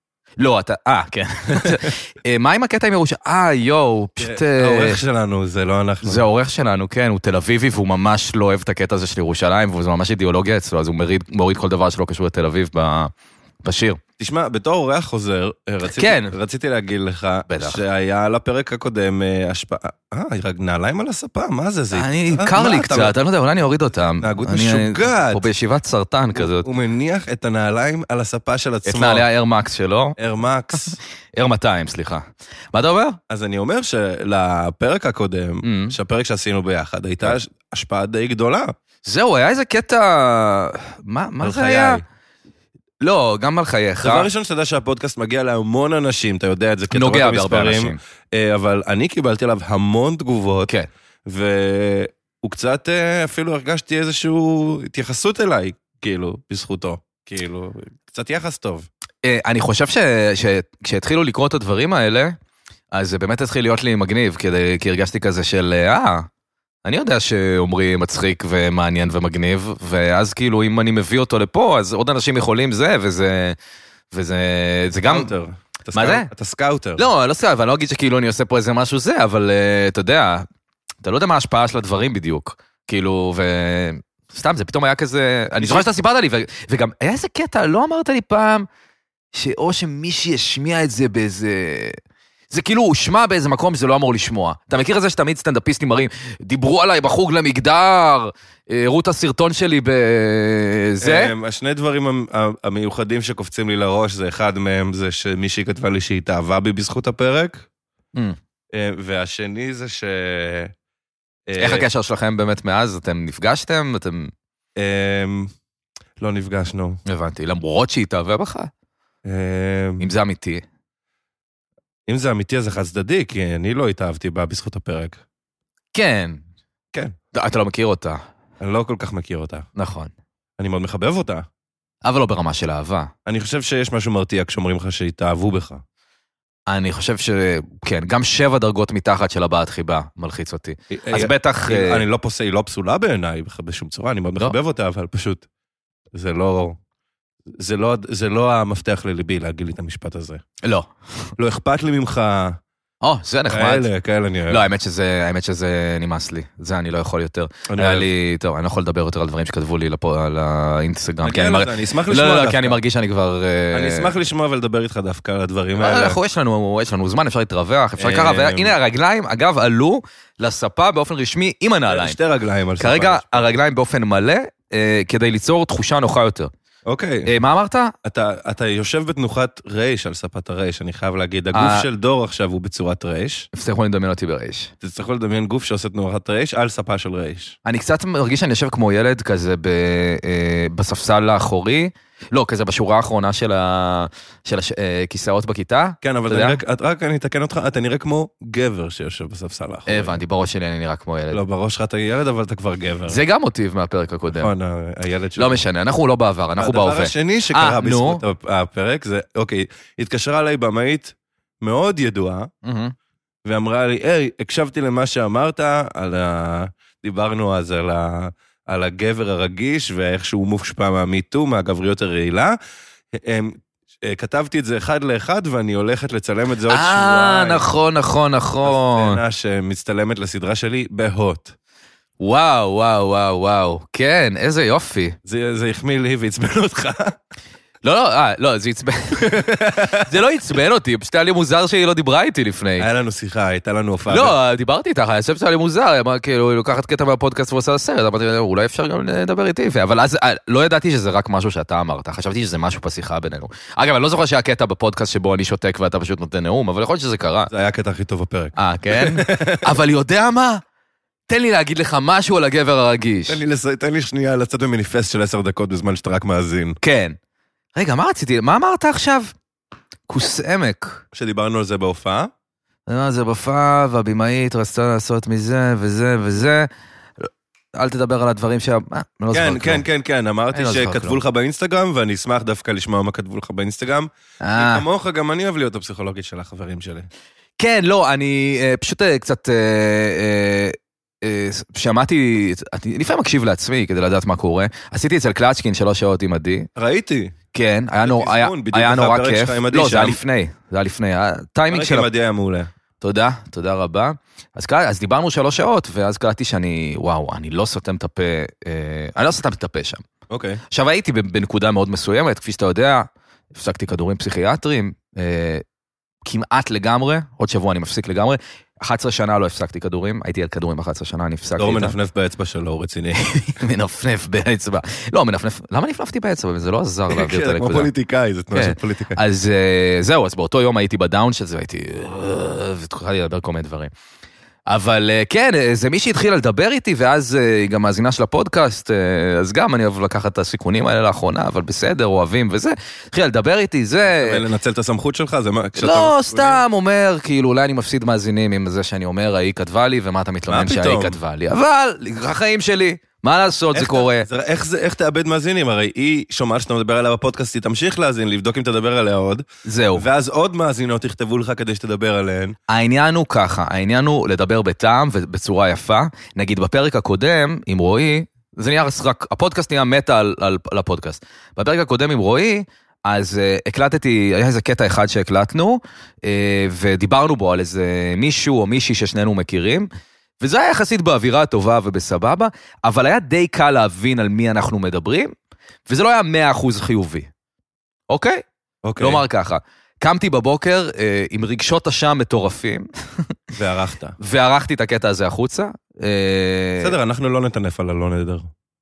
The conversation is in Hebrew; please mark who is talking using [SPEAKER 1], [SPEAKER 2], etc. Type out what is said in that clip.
[SPEAKER 1] לא, אתה, אה, כן. אה, מה עם הקטע עם ירושלים? אה, יואו, פשוט... אה,
[SPEAKER 2] העורך שלנו זה לא אנחנו.
[SPEAKER 1] זה העורך שלנו, כן, הוא תל אביבי והוא ממש לא אוהב את הקטע הזה של ירושלים, וזה ממש אידיאולוגיה אצלו, אז הוא מריד- מוריד כל דבר שלא קשור לתל אביב ב- בשיר.
[SPEAKER 2] תשמע, בתור אורח חוזר, אה, רציתי,
[SPEAKER 1] כן.
[SPEAKER 2] רציתי להגיד לך,
[SPEAKER 1] בטח.
[SPEAKER 2] שהיה על הפרק הקודם אה, השפעה... אה, רק נעליים על הספה, מה זה? זה...
[SPEAKER 1] אני,
[SPEAKER 2] אה,
[SPEAKER 1] קר
[SPEAKER 2] מה
[SPEAKER 1] לי
[SPEAKER 2] אתה-
[SPEAKER 1] קצת, אני לא יודע, אולי אני אוריד אותם.
[SPEAKER 2] התנהגות
[SPEAKER 1] אני- אה,
[SPEAKER 2] משוגעת.
[SPEAKER 1] פה בישיבת סרטן כזאת.
[SPEAKER 2] הוא מניח את הנעליים על הספה של
[SPEAKER 1] את
[SPEAKER 2] עצמו.
[SPEAKER 1] נעלי הארמקס שלו,
[SPEAKER 2] ארמקס.
[SPEAKER 1] אר 200, סליחה. מה אתה אומר?
[SPEAKER 2] אז אני אומר שלפרק הקודם,
[SPEAKER 1] Mm.
[SPEAKER 2] שהפרק שעשינו ביחד, הייתה השפעה די גדולה.
[SPEAKER 1] זהו, היה איזה קטע... מה, מה
[SPEAKER 2] על
[SPEAKER 1] זה
[SPEAKER 2] חיי.
[SPEAKER 1] היה? לא, גם על חייך.
[SPEAKER 2] דבר ראשון שאתה יודע שהפודקאסט מגיע להמון אנשים, אתה יודע את זה, כי אתה
[SPEAKER 1] נוגע
[SPEAKER 2] רואה את
[SPEAKER 1] בהרבה אנשים.
[SPEAKER 2] המספרים. אה, אבל אני קיבלתי עליו המון תגובות,
[SPEAKER 1] כן.
[SPEAKER 2] והוא קצת, אה, אפילו הרגשתי איזושהי התייחסות אליי, כאילו, בזכותו. כאילו, קצת יחס טוב.
[SPEAKER 1] אה, אני חושב ש- שכשהתחילו לקרוא את הדברים האלה, אז זה באמת התחיל להיות לי מגניב, כדי- כי הרגשתי כזה של, אה, אני יודע שעומרי מצחיק ומעניין ומגניב, ואז כאילו אם אני מביא אותו לפה, אז עוד אנשים יכולים זה, וזה... וזה זה גם...
[SPEAKER 2] סקאוטר. אתה
[SPEAKER 1] אמ, מה
[SPEAKER 2] סקאוט-
[SPEAKER 1] זה?
[SPEAKER 2] אתה סקאוטר.
[SPEAKER 1] לא, לא סתם, אני לא אגיד שכאילו אני עושה פה איזה משהו זה, אבל אה, אתה יודע, אתה לא יודע מה ההשפעה של הדברים בדיוק. כאילו, ו... סתם, זה פתאום היה כזה... אני זוכר שאתה סיפרת לי, ו... וגם היה איזה קטע, לא אמרת לי פעם, שאו שמישהי השמיע את זה באיזה... זה כאילו הושמע באיזה מקום שזה לא אמור לשמוע. אתה מכיר את זה שתמיד סטנדאפיסטים מראים, דיברו עליי בחוג למגדר, אה, הראו את הסרטון שלי בזה?
[SPEAKER 2] אה, השני דברים המ- ה- המיוחדים שקופצים לי לראש, זה אחד מהם זה שמישהי כתבה לי שהיא התאהבה בי בזכות הפרק,
[SPEAKER 1] אה,
[SPEAKER 2] אה, והשני זה ש... אה,
[SPEAKER 1] איך הקשר שלכם באמת מאז? אתם נפגשתם? אתם...
[SPEAKER 2] אמ, לא נפגשנו.
[SPEAKER 1] הבנתי, למרות שהיא התאהבה בך?
[SPEAKER 2] אמ,
[SPEAKER 1] אם זה אמיתי.
[SPEAKER 2] אם זה אמיתי אז זה חד צדדי, כי אני לא התאהבתי בה בזכות הפרק.
[SPEAKER 1] כן.
[SPEAKER 2] כן.
[SPEAKER 1] לא, אתה לא מכיר אותה,
[SPEAKER 2] אני לא כל כך מכיר אותה.
[SPEAKER 1] נכון.
[SPEAKER 2] אני מאוד מחבב אותה.
[SPEAKER 1] אבל לא ברמה של אהבה.
[SPEAKER 2] אני חושב שיש משהו מרתיע כשאומרים לך שהתאהבו בך.
[SPEAKER 1] אני חושב ש... כן, גם שבע דרגות מתחת של הבעת חיבה מלחיץ אותי. אז
[SPEAKER 2] אה,
[SPEAKER 1] בטח...
[SPEAKER 2] אה,
[SPEAKER 1] אה,
[SPEAKER 2] אני לא פוסל, היא לא פסולה בעיניי בכ- בשום צורה, אני מאוד
[SPEAKER 1] לא.
[SPEAKER 2] מחבב אותה, אבל פשוט, זה לא... זה לא, זה לא המפתח לליבי להגיד לי את המשפט הזה.
[SPEAKER 1] לא.
[SPEAKER 2] לא אכפת לי ממך,
[SPEAKER 1] או, זה נחמד.
[SPEAKER 2] כאלה, כאלה אני אוהב.
[SPEAKER 1] לא, האמת שזה, האמת שזה נמאס לי. זה אני לא יכול יותר.
[SPEAKER 2] אני
[SPEAKER 1] היה
[SPEAKER 2] אוהב.
[SPEAKER 1] לי... טוב, אני לא יכול לדבר יותר על דברים שכתבו לי לפו- על האינסטגרם. כי
[SPEAKER 2] נגיע
[SPEAKER 1] אני מר-
[SPEAKER 2] לזה, אני כן, אשמח לשמוע
[SPEAKER 1] לא, לא, לא, כי
[SPEAKER 2] דווקא.
[SPEAKER 1] אני מרגיש שאני כבר... אה,
[SPEAKER 2] אני אשמח לשמוע ולדבר איתך דווקא על הדברים
[SPEAKER 1] אבל
[SPEAKER 2] האלה.
[SPEAKER 1] אנחנו, יש לנו, יש לנו זמן, אפשר להתרווח, אפשר
[SPEAKER 2] אה,
[SPEAKER 1] ככה, והנה הרגליים, אגב, עלו לספה באופן רשמי עם הנעליים.
[SPEAKER 2] שתי רגליים על ספה.
[SPEAKER 1] כרגע הרגליים באופן מלא, אה, כדי ליצור תחושה נוחה יותר.
[SPEAKER 2] אוקיי.
[SPEAKER 1] אה, מה אמרת?
[SPEAKER 2] אתה, אתה יושב בתנוחת רייש על ספת הרייש, אני חייב להגיד. הגוף
[SPEAKER 1] אה.
[SPEAKER 2] של דור עכשיו הוא בצורת רייש.
[SPEAKER 1] תצטרכו לדמיין אותי ברייש.
[SPEAKER 2] תצטרכו לדמיין גוף שעושה תנוחת רייש על ספה של רייש.
[SPEAKER 1] אני קצת מרגיש שאני יושב כמו ילד כזה ב, אה, בספסל האחורי, לא, כזה בשורה האחרונה של הכיסאות אה, בכיתה.
[SPEAKER 2] כן, אבל
[SPEAKER 1] אתה
[SPEAKER 2] אתה
[SPEAKER 1] יודע?
[SPEAKER 2] נראה, את- רק אני אתקן אותך, אתה נראה כמו גבר שיושב בספסל האחורי.
[SPEAKER 1] הבנתי, בראש שלי אני נראה כמו ילד.
[SPEAKER 2] כן. לא, בראש שלך אתה ילד, אבל אתה כבר גבר.
[SPEAKER 1] זה גם מוטיב מהפרק הקודם.
[SPEAKER 2] נכון, ה- הילד שלך.
[SPEAKER 1] לא משנה, אנחנו לא בעבר, אנחנו
[SPEAKER 2] הדבר
[SPEAKER 1] בהווה.
[SPEAKER 2] השני שקרה
[SPEAKER 1] אה, נו.
[SPEAKER 2] בזכות הפ- הפרק זה, אוקיי, התקשרה אליי במאית מאוד ידועה,
[SPEAKER 1] מהמם.
[SPEAKER 2] ואמרה לי, היי, הקשבתי למה שאמרת, על ה... דיברנו אז על, ה... על הגבר הרגיש ואיך שהוא מושפע מהמיטו, מהגבריות הרעילה. הם... אה, כתבתי את זה אחד לאחד, ואני הולכת לצלם את זה עוד
[SPEAKER 1] אה,
[SPEAKER 2] לא שבועיים. אה,
[SPEAKER 1] נכון, נכון, נכון.
[SPEAKER 2] סצנה שמצטלמת לסדרה שלי בהוט.
[SPEAKER 1] וואו, וואו, וואו, וואו. כן, איזה יופי.
[SPEAKER 2] זה, זה החמיא לי ועצבן אותך.
[SPEAKER 1] לא, לא, אה, לא, זה עצבן. זה לא עצבן אותי, פשוט היה לי מוזר שהיא לא דיברה איתי לפני.
[SPEAKER 2] היה לנו שיחה, הייתה לנו הופעה.
[SPEAKER 1] לא, דיברתי איתך, אני חושב שהיה לי מוזר, היא אמרה, כאילו, היא לוקחת קטע מהפודקאסט ועושה סרט, אמרתי, "לא, אולי אפשר גם לדבר איתי, אבל אז אה, לא ידעתי שזה רק משהו שאתה אמרת, חשבתי שזה משהו בשיחה בינינו. אגב, אני לא זוכר שהיה קטע בפודקאסט שבו אני שותק ואתה פשוט נותן נאום, אבל יכול להיות שזה קרה.
[SPEAKER 2] זה היה הקטע הכי טוב בפרק.
[SPEAKER 1] אה, כן? אבל יודע מה? תן לי להגיד לך משהו על הגבר הרגיש.
[SPEAKER 2] תן לי, לס... תן לי שנייה לצאת ממניפסט של עשר דקות בזמן שאתה רק מאזין.
[SPEAKER 1] כן. רגע, מה רציתי, מה אמרת עכשיו? כוס עמק.
[SPEAKER 2] כשדיברנו על זה בהופעה,
[SPEAKER 1] אה, זה בפאב, והבימאית רצתה לעשות מזה וזה וזה. אל תדבר על הדברים שה... אה, לא זוכר
[SPEAKER 2] כן,
[SPEAKER 1] כלום.
[SPEAKER 2] כן, כן, כן, אמרתי
[SPEAKER 1] אני לא זוכר
[SPEAKER 2] שכתבו
[SPEAKER 1] כלום.
[SPEAKER 2] לך באינסטגרם, ואני אשמח דווקא לשמוע מה כתבו לך באינסטגרם.
[SPEAKER 1] אה,
[SPEAKER 2] כמוך, גם אני אוהב להיות הפסיכולוגית של החברים שלי.
[SPEAKER 1] כן, לא, אני אה, פשוט אה, קצת... אה, אה, אה, שמעתי, אני לפעמים מקשיב לעצמי כדי לדעת מה קורה. עשיתי אצל קלצ'קין שלוש שעות עם עדי.
[SPEAKER 2] ראיתי.
[SPEAKER 1] כן, היה, נור, היה,
[SPEAKER 2] תזמון, בדיוק
[SPEAKER 1] היה
[SPEAKER 2] אחרי
[SPEAKER 1] נורא
[SPEAKER 2] הפרק
[SPEAKER 1] כיף.
[SPEAKER 2] שלך עם עדי
[SPEAKER 1] לא, זה היה
[SPEAKER 2] שם.
[SPEAKER 1] לפני, זה היה לפני. הטיימינג
[SPEAKER 2] פרק
[SPEAKER 1] של...
[SPEAKER 2] עם עדי היה מעולה.
[SPEAKER 1] תודה, תודה רבה. אז, קל- אז דיברנו שלוש שעות, ואז קלטתי שאני, וואו, אני לא סותם את הפה, אה, אני לא סותם את הפה שם.
[SPEAKER 2] אוקיי.
[SPEAKER 1] עכשיו הייתי בנקודה מאוד מסוימת, כפי שאתה יודע, הפסקתי כדורים פסיכיאטריים, אה, כמעט לגמרי, עוד שבוע אני מפסיק לגמרי. 11 שנה לא הפסקתי כדורים, הייתי על כדורים 11 שנה, אני הפסקתי
[SPEAKER 2] דור
[SPEAKER 1] איתם.
[SPEAKER 2] לא מנפנף באצבע שלו, הוא רציני.
[SPEAKER 1] מנפנף באצבע. לא, מנפנף, למה נפנפתי באצבע? זה לא עזר להעביר את
[SPEAKER 2] כן, כמו
[SPEAKER 1] הנקודה.
[SPEAKER 2] פוליטיקאי, זה תנועה
[SPEAKER 1] כן.
[SPEAKER 2] של פוליטיקאי.
[SPEAKER 1] אז אה, זהו, אז באותו יום הייתי בדאון של זה, הייתי... אה, והתחלתי לדבר כל מיני דברים. אבל אה, כן, אה, זה מי שהתחילה לדבר איתי, ואז אה, היא גם מאזינה של הפודקאסט, אה, אז גם אני אוהב לקחת את הסיכונים האלה לאחרונה, אבל בסדר, אוהבים וזה. התחילה לדבר איתי, זה...
[SPEAKER 2] ולנצל את הסמכות שלך, זה מה... כשאתה-
[SPEAKER 1] אה, לא, סתם אומר, כאילו, אולי אני מפסיד מאזינים עם זה שאני אומר, ההיא כתבה לי, ומה אתה מתלונן
[SPEAKER 2] מה
[SPEAKER 1] שההיא
[SPEAKER 2] פתאום?
[SPEAKER 1] כתבה לי. אבל, החיים שלי, מה לעשות,
[SPEAKER 2] איך
[SPEAKER 1] זה
[SPEAKER 2] אתה-
[SPEAKER 1] קורה.
[SPEAKER 2] זה- איך זה- איך תאבד מאזינים? הרי היא שומעת שאתה מדבר עליה בפודקאסט, היא תמשיך להאזין, לבדוק אם תדבר עליה עוד,
[SPEAKER 1] זהו.
[SPEAKER 2] ואז עוד מאזינות יכתבו לך כדי שתדבר עליהן.
[SPEAKER 1] העניין הוא ככה, העניין הוא לדבר בטעם ובצורה יפה. נגיד בפרק הקודם עם רועי, זה נהיה רק, הפודקאסט נהיה מטה על, על, על הפודקאסט. בפרק הקודם עם רועי, אז uh, הקלטתי, היה איזה קטע אחד שהקלטנו, uh, ודיברנו בו על איזה מישהו או מישהי ששנינו מכירים, וזה היה יחסית באווירה הטובה ובסבבה, אבל היה די קל להבין על מי אנחנו מדברים, וזה לא היה 100% חיובי, אוקיי?
[SPEAKER 2] אוקיי.
[SPEAKER 1] כלומר ככה, קמתי בבוקר אה, עם רגשות אשם מטורפים,
[SPEAKER 2] וערכת.
[SPEAKER 1] אה. וערכתי את הקטע הזה החוצה. אה,
[SPEAKER 2] בסדר, אנחנו לא נטנף על אלון עדר.